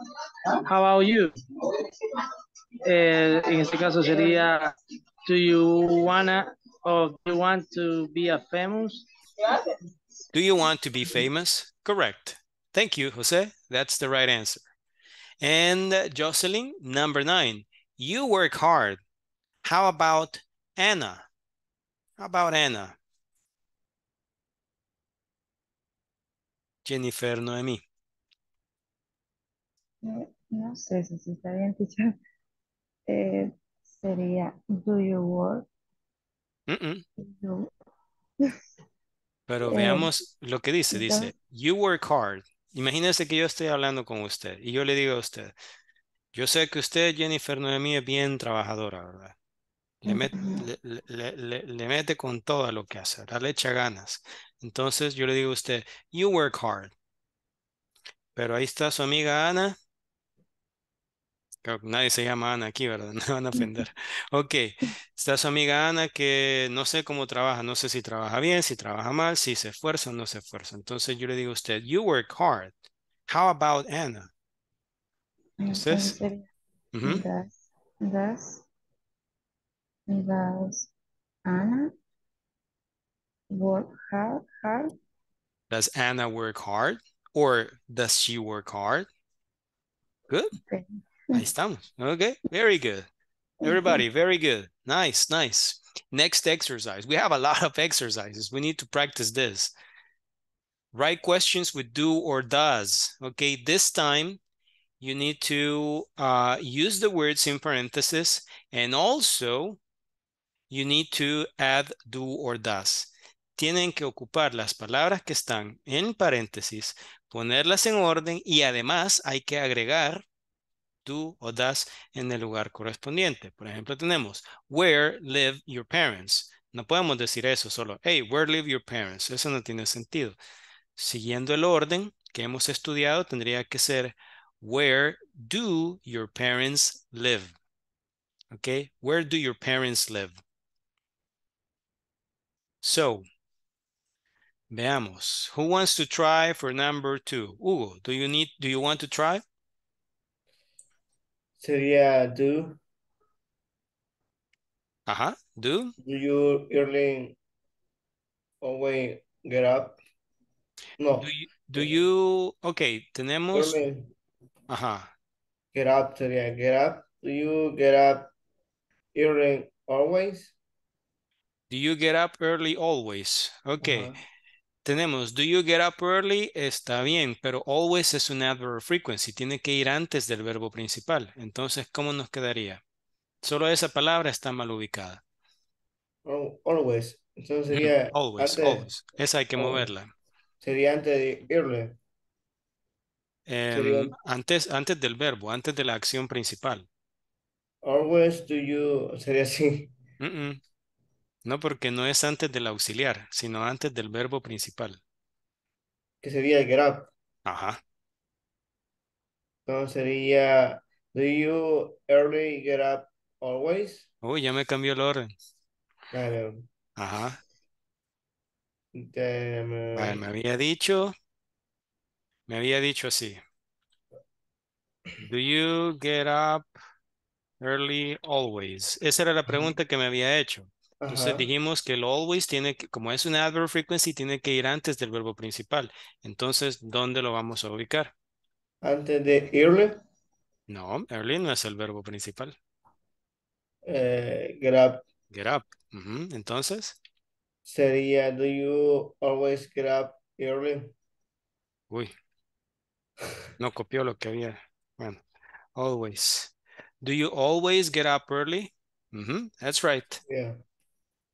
How about you? Eh, en este caso sería, do you wanna or do you want to be a famous? Do you want to be famous? Correct. Thank you, Jose. That's the right answer. And uh, Jocelyn, number nine. You work hard. How about Anna? How about Anna? Jennifer Noemi. Eh, No sé si está bien, teacher. Eh, sería, do you work? Do, Pero Eh, veamos lo que dice. Dice, you work hard. Imagínese que yo estoy hablando con usted y yo le digo a usted, yo sé que usted, Jennifer Noemí, es bien trabajadora, ¿verdad? Le, mete con todo lo que hace, ¿verdad? Le echa ganas. Entonces yo le digo a usted, you work hard. Pero ahí está su amiga Ana. Creo que nadie se llama Ana aquí, ¿verdad? No me van a ofender. Ok, está su amiga Ana que no sé cómo trabaja, no sé si trabaja bien, si trabaja mal, si se esfuerza o no se esfuerza. Entonces yo le digo a usted, you work hard. How about Anna? entonces does, does, does Anna work hard, hard? Does Anna work hard? Or does she work hard? Good. Okay. Ahí estamos. Okay, very good. Everybody, very good. Nice, nice. Next exercise. We have a lot of exercises. We need to practice this. Write questions with do or does. Okay, this time you need to uh, use the words in parentheses and also you need to add do or does. Tienen que ocupar las palabras que están en paréntesis, ponerlas en orden y además hay que agregar do o does en el lugar correspondiente. Por ejemplo, tenemos where live your parents. No podemos decir eso solo, hey, where live your parents. Eso no tiene sentido. Siguiendo el orden que hemos estudiado, tendría que ser where do your parents live? Okay, where do your parents live? So, veamos. Who wants to try for number two? Hugo, do you need, do you want to try? Sería do, Ajá, do. do you early always get up? No, Do you, do you, okay, tenemos, early ajá, get up sería get up. Do you get up early always? Do you get up early always? Okay, Ajá. tenemos do you get up early, está bien, pero always es un adverb frequency, tiene que ir antes del verbo principal. Entonces, ¿cómo nos quedaría? Solo esa palabra está mal ubicada. Al- Always. Entonces Mm, sería Always, antes, always. Esa hay que always. moverla. sería antes de early. Sería- Em, antes, antes del verbo, antes de la acción principal. Always do you, sería así. Mm, mm. No, porque no es antes del auxiliar, sino antes del verbo principal. Que sería get up. Ajá. Entonces sería, do you early get up always? Uy, ya me cambió el orden. Vale, Ajá. Vale, me había dicho, me había dicho así. Do you get up early always? Esa era la pregunta que me había hecho. Entonces Ajá. dijimos que el always tiene que, como es un adverb frequency, tiene que ir antes del verbo principal. Entonces, ¿dónde lo vamos a ubicar? Antes de early, No, early no es el verbo principal. eh, get up Get up. Entonces, sería, do you always get up early? uy, no copió lo que había. Bueno, always. Do you always get up early? That's right. Yeah.